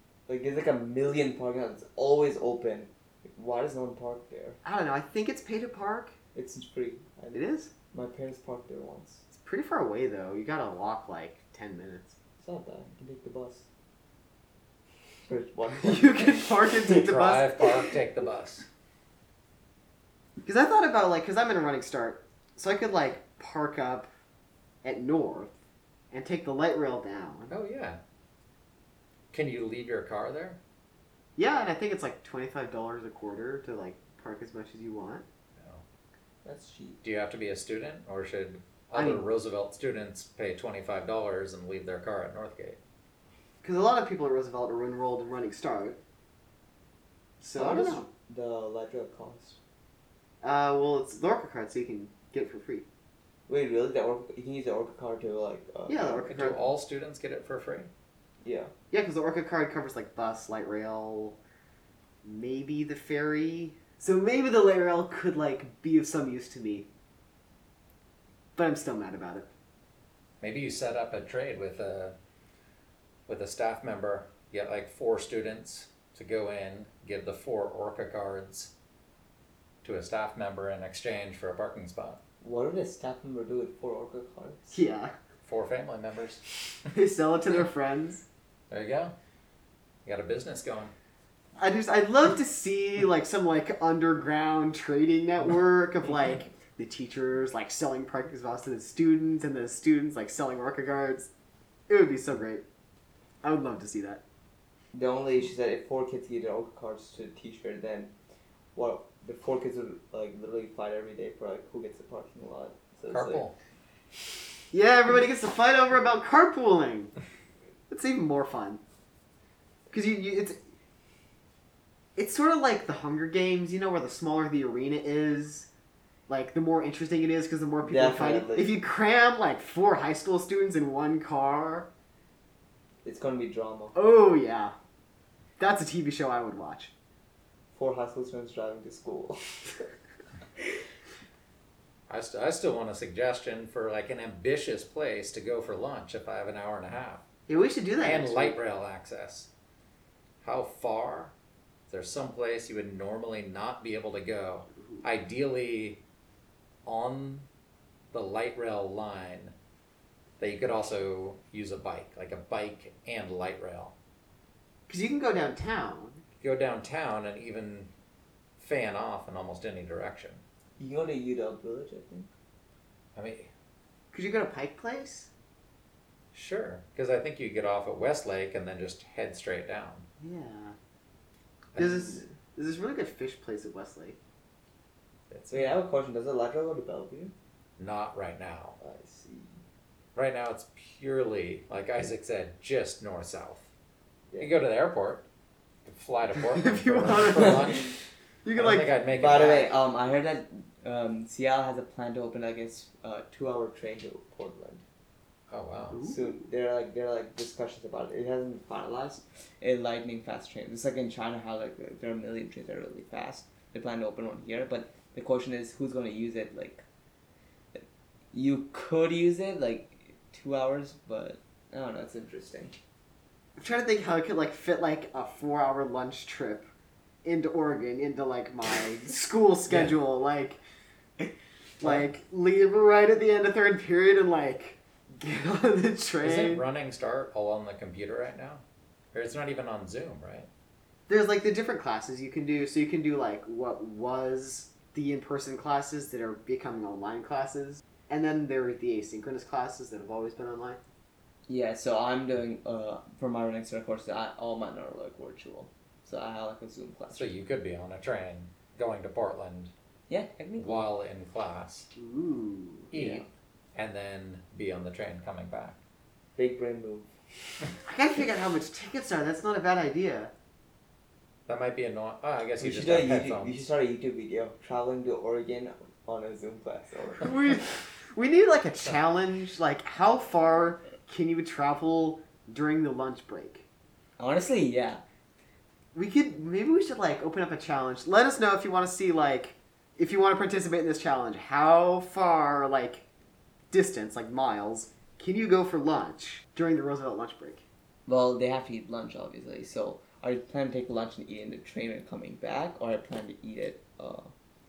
Like there's like a million parking lots. It's always open. Why does no one park there? I don't know. I think it's paid to park. It's free. I, It is. my parents parked there once. It's pretty far away though. You gotta walk like ten minutes. It's not bad. You can take the bus. Or walk- you can park and take the bus. Drive, park, take the bus. Because I thought about like, because I'm in a running start, so I could like park up at North and take the light rail down. Oh yeah. Can you leave your car there? Yeah, and I think it's like twenty five dollars a quarter to like park as much as you want. No. That's cheap. Do you have to be a student, or should I other mean- Roosevelt students pay twenty five dollars and leave their car at Northgate? Because a lot of people at Roosevelt are enrolled in running start. So How Oh, I don't does know. The light rail cost. Uh, well, it's the Orca card, so you can get it for free. Wait, really? The orca, you can use the Orca car to like. Uh, Yeah, the Orca Do card. all students get it for free? Yeah. Yeah, because the Orca card covers like bus, light rail, maybe the ferry. So maybe the light rail could like be of some use to me. But I'm still mad about it. Maybe you set up a trade with a with a staff member. You get like four students to go in, give the four Orca cards to a staff member in exchange for a parking spot. What would a staff member do with four Orca cars? Yeah, Four family members. they sell it to their friends. There you go. You got a business going. I just I'd love to see like some like underground trading network of like the teachers like selling practice spots to the students and the students like selling Orca guards. It would be so great. I would love to see that. The only issue is that if four kids get their Orca cards to a teacher, then what? The four kids would like literally fight every day for like who gets the parking lot. So it's, like, Carpool. Yeah, everybody gets to fight over about carpooling. It's even more fun because you, you it's it's sort of like the Hunger Games, you know, where the smaller the arena is, like the more interesting it is because the more people are fighting. Definitely. If you cram like four high school students in one car, It's gonna be drama. oh yeah, that's a TV show I would watch. Four high school students driving to school. I, st- I still want a suggestion for like an ambitious place to go for lunch if I have an hour and a half Yeah, we should do that. and next light week. rail access. How far? Is there some place you would normally not be able to go? Ideally, on the light rail line, that you could also use a bike, like a bike and light rail. Because you can go downtown. Go downtown and even fan off in almost any direction. you go to UW Village, I think. I mean, Could you go to Pike Place? Sure, because I think you get off at Westlake and then just head straight down. Yeah. There's this, there's this really good fish place at Westlake. It's Wait, I have a question. Does the lateral go to Bellevue? not right now. I see. Right now, it's purely like Isaac said, just north south. You Yeah. can go to the airport, you can fly to Portland If you for, want. for lunch. You can I don't like think I'd make By it the way, back. um, I heard that um, Seattle has a plan to open, I guess, a two-hour train to Portland Oh wow! Ooh. soon. There are like there are like discussions about it. It hasn't been finalized. A lightning fast train. It's like in China, how like there are a million trains that are really fast. They plan to open one here, but the question is who's going to use it. Like, you could use it like two hours, but I don't know. It's interesting. I'm trying to think how I could like fit like a four hour lunch trip into Oregon into like my school schedule. Like like leave right at the end of third period and like get on the Isn't train. running start all on the computer right now? Or it's not even on Zoom, right? There's like the different classes you can do. So you can do like what was the in person classes that are becoming online classes. And then there are the asynchronous classes that have always been online. Yeah, so I'm doing uh for my next year course. I, all mine are like virtual, so I have like a Zoom class. So you could be on a train going to Portland Yeah, I mean, while in class, Ooh. eat, Yeah. and then be on the train coming back. big brain move. I gotta figure out how much tickets are. That's not a bad idea. That might be annoying. Oh, I guess you We should, just do a have YouTube, we headphones. should start a YouTube video traveling to Oregon on a Zoom class. Or we, we need like a challenge. Like, how far can you travel during the lunch break? honestly, yeah, we could maybe we should like open up a challenge. Let us know if you want to see like if you want to participate in this challenge. How far like distance like miles can you go for lunch during the Roosevelt lunch break? Well, they have to eat lunch, obviously. So, are you planning to take lunch and eat in the train and coming back, or are you planning to eat it uh,